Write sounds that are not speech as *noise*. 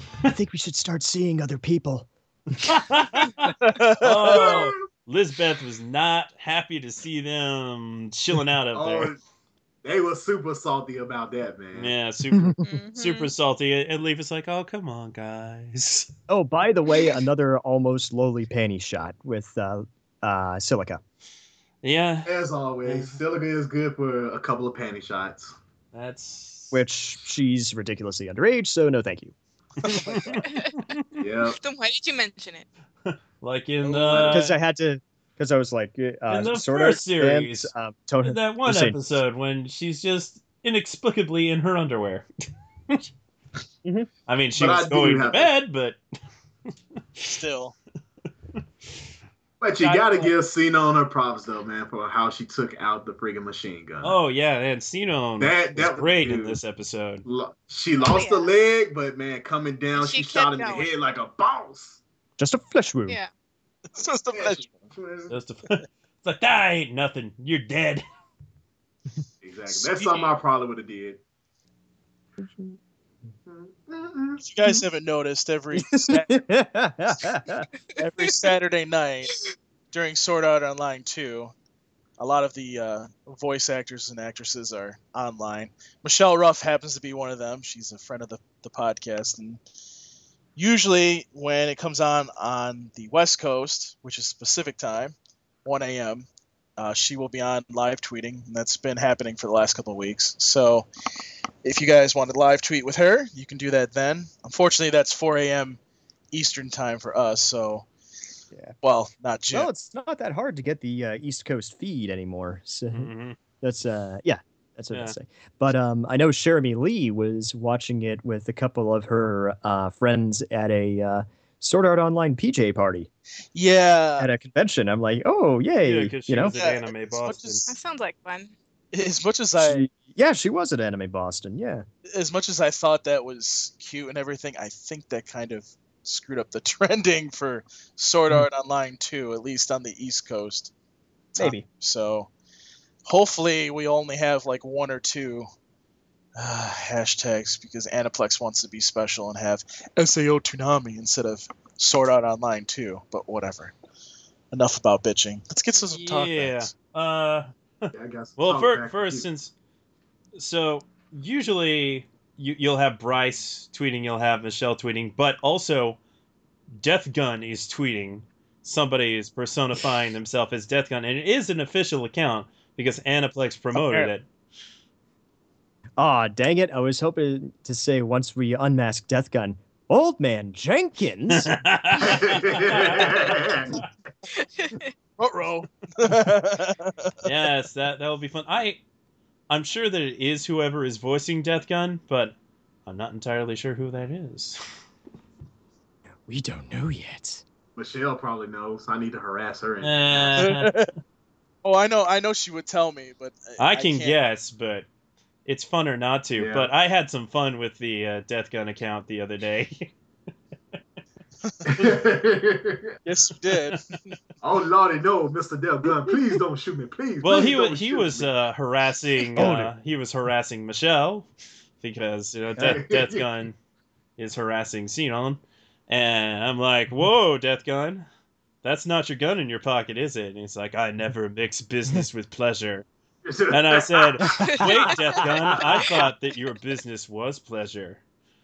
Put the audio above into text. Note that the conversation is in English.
I think we should start seeing other people. *laughs* oh *laughs* Lisbeth was not happy to see them chilling out up Oh, there They were super salty about that, man. Yeah, super *laughs* super salty. And Leaf is like, "Oh, come on, guys." *laughs* Oh, by the way, another almost lowly panty shot with uh, uh, Silica. Yeah, As always, Silica is good for a couple of panty shots. that's which she's ridiculously underage, so no thank you. *laughs* yeah. then why did you mention it? like in uh Because the I had to, because I was like, uh, In the sort first of series, and, um, Tony, in that one Same. episode when she's just inexplicably in her underwear. *laughs* Mhm. I mean, she But was do going to have- bed, but Still, But you I- gotta give Sinon her props though, man, for how she took out the friggin' machine gun. oh yeah, and Sinon That- was that was great in this episode. Lo- She lost a yeah. leg, but man, coming down, She she, shot kept in the head like a boss. just a flesh wound. Yeah. it's *laughs* just a Yeah, pleasure. she- Just a, it's like that ain't nothing. You're dead. *laughs* Exactly. That's something I probably would have did. You guys haven't noticed, every *laughs* Sat- every Saturday night during Sword Art Online 2, a lot of the uh, voice actors and actresses are online. Michelle Ruff happens to be one of them. She's a friend of the, the podcast. And usually, when it comes on on the West Coast, which is Pacific time, 1 a.m., uh, she will be on live tweeting. And that's been happening for the last couple of weeks. So if you guys want to live tweet with her, you can do that then. Unfortunately, that's 4 a.m. Eastern time for us. So, Yeah. well, not Jim. well, it's not that hard to get the uh, East Coast feed anymore. So Mhm. that's uh, yeah, that's what Yeah. I'd say. But um, I know Cherami Leigh was watching it with a couple of her uh, friends at a uh, Sword Art Online PJ party yeah, at a convention. I'm like, oh Yeah, yay, because she you know. was Yeah, at Anime Boston. as- That sounds like fun. as much as I She- yeah, she was at Anime Boston. Yeah. as much as I thought that was cute and everything, I think that kind of screwed up the *laughs* trending for Sword Hmm. Art Online too, at least on the East Coast. Maybe. So hopefully we only have like one or two uh, hashtags because Aniplex wants to be special and have SAO Toonami instead of Sword Art Online too. but whatever. Enough about bitching. Let's get to some talk Yeah. backs. Uh, Yeah, I got some *laughs* well, talk fir- first, since so usually you, you'll have Bryce tweeting, you'll have Michelle tweeting, but also Death Gun is tweeting. Somebody is personifying themselves as Death Gun, and it is an official account because Aniplex promoted it. Ah, dang it. I was hoping to say once we unmask Death Gun, Old Man Jenkins. *laughs* *laughs* Ruh-roh. *laughs* yes, that that will be fun. I I'm sure that it is whoever is voicing Death Gun, but I'm not entirely sure who that is. we don't know yet. Michelle probably knows. I need to harass her. And Eh, oh, I know. I know she would tell me, but I can can't. guess, but it's funner not to. Yeah. But I had some fun with the uh, Death Gun account the other day. *laughs* Yes, you did. *laughs* oh lordy, no, Mr. Del Gun, please don't shoot me, please. well, please he was he was uh, harassing uh, he was harassing Michelle because you know *laughs* Death, Death Gun is harassing Sinon, and I'm like, whoa, Death Gun. That's not your gun in your pocket, is it? And he's like, I never mix business with pleasure. *laughs* And I said, Wait, *laughs* Death Gun, I thought that your business was pleasure.